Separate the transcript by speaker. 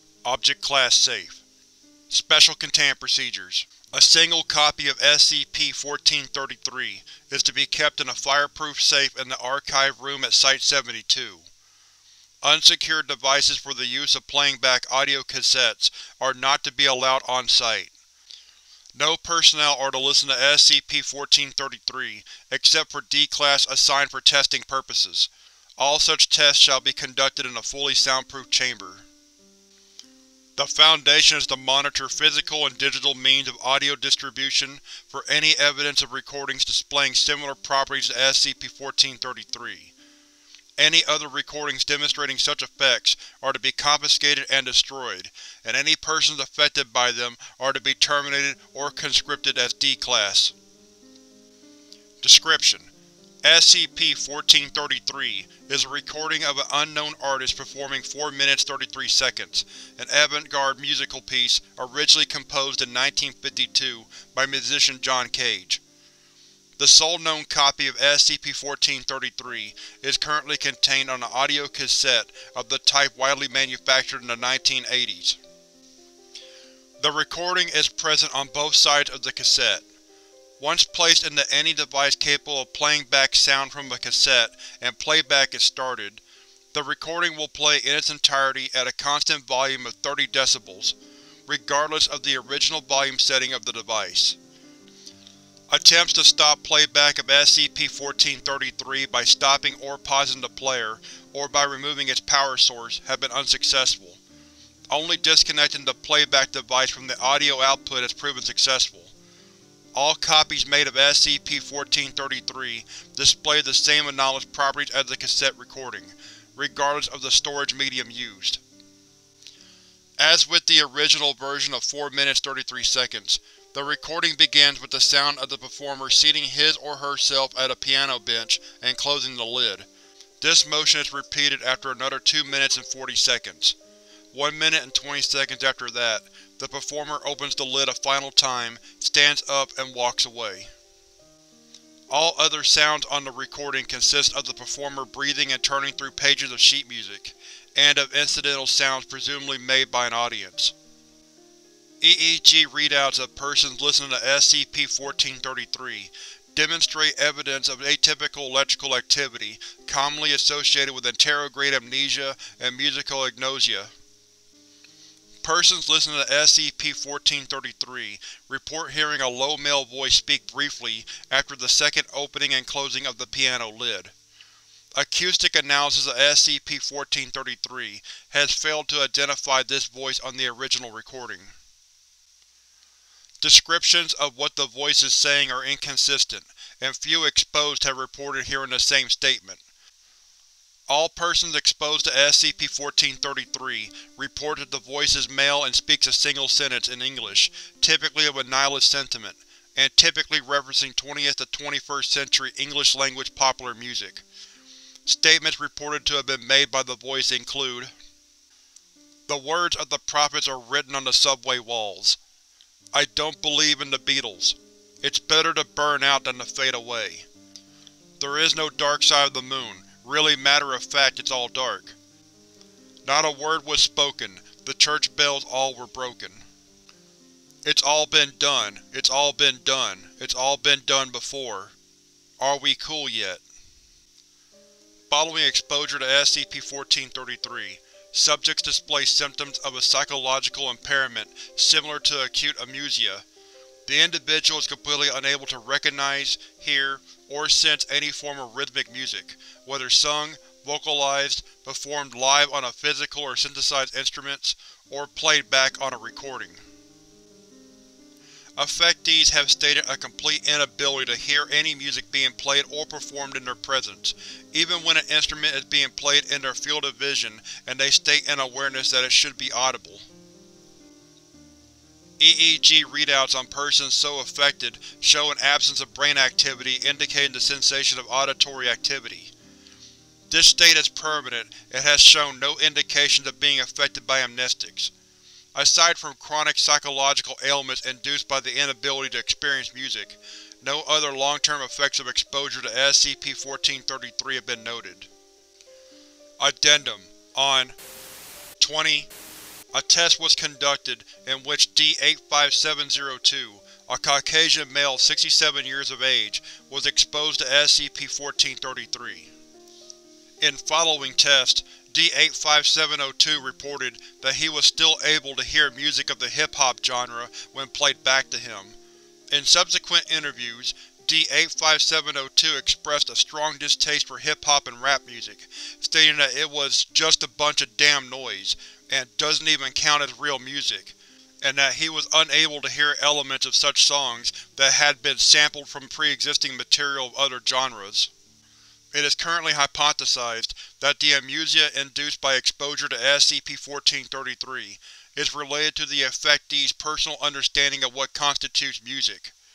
Speaker 1: Object Class Safe Special Containment Procedures A single copy of SCP-1433 is to be kept in a fireproof safe in the Archive Room at Site-72. Unsecured devices for the use of playing back audio cassettes are not to be allowed on-site. No personnel are to listen to SCP-1433 except for D-Class assigned for testing purposes. All such tests shall be conducted in a fully soundproof chamber. The Foundation is to monitor physical and digital means of audio distribution for any evidence of recordings displaying similar properties to SCP-1433. Any other recordings demonstrating such effects are to be confiscated and destroyed, and any persons affected by them are to be terminated or conscripted as D-Class. Description: SCP-1433 is a recording of an unknown artist performing 4 minutes 33 seconds, an avant-garde musical piece originally composed in 1952 by musician John Cage. The sole known copy of SCP-1433 is currently contained on an audio cassette of the type widely manufactured in the 1980s. The recording is present on both sides of the cassette. Once placed into any device capable of playing back sound from a cassette and playback is started, the recording will play in its entirety at a constant volume of 30 decibels, regardless of the original volume setting of the device. Attempts to stop playback of SCP-1433 by stopping or pausing the player, or by removing its power source, have been unsuccessful. Only disconnecting the playback device from the audio output has proven successful. All copies made of SCP-1433 display the same anomalous properties as the cassette recording, regardless of the storage medium used. As with the original version of 4 minutes 33 seconds, the recording begins with the sound of the performer seating his or herself at a piano bench and closing the lid. This motion is repeated after another 2 minutes and 40 seconds. 1 minute and 20 seconds after that, the performer opens the lid a final time, stands up, and walks away. All other sounds on the recording consist of the performer breathing and turning through pages of sheet music, and of incidental sounds presumably made by an audience. EEG readouts of persons listening to SCP-1433 demonstrate evidence of atypical electrical activity commonly associated with anterograde amnesia and musical agnosia. Persons listening to SCP-1433 report hearing a low male voice speak briefly after the second opening and closing of the piano lid. Acoustic analysis of SCP-1433 has failed to identify this voice on the original recording. Descriptions of what the voice is saying are inconsistent, and few exposed have reported hearing the same statement. All persons exposed to SCP-1433 report that the voice is male and speaks a single sentence in English, typically of a nihilist sentiment, and typically referencing 20th to 21st century English-language popular music. Statements reported to have been made by the voice include The words of the prophets are written on the subway walls. I don't believe in the Beatles. It's better to burn out than to fade away. There is no dark side of the moon, really matter of fact it's all dark. Not a word was spoken, the church bells all were broken. It's all been done, it's all been done, it's all been done before. Are we cool yet? Following exposure to SCP-1433, Subjects display symptoms of a psychological impairment similar to acute amusia. The individual is completely unable to recognize, hear, or sense any form of rhythmic music, whether sung, vocalized, performed live on a physical or synthesized instruments, or played back on a recording. Affectees have stated a complete inability to hear any music being played or performed in their presence, even when an instrument is being played in their field of vision and they state an awareness that it should be audible. EEG readouts on persons so affected show an absence of brain activity indicating the sensation of auditory activity. This state is permanent and has shown no indications of being affected by amnestics. Aside from chronic psychological ailments induced by the inability to experience music, no other long-term effects of exposure to SCP-1433 have been noted. Addendum On 20 a test was conducted in which D-85702, a Caucasian male 67 years of age, was exposed to SCP-1433. In following test, D-85702 reported that he was still able to hear music of the hip-hop genre when played back to him. In subsequent interviews, D-85702 expressed a strong distaste for hip-hop and rap music, stating that it was just a bunch of damn noise, and doesn't even count as real music, and that he was unable to hear elements of such songs that had been sampled from pre-existing material of other genres. It is currently hypothesized that the amusia induced by exposure to SCP-1433 is related to the affectee's personal understanding of what constitutes music.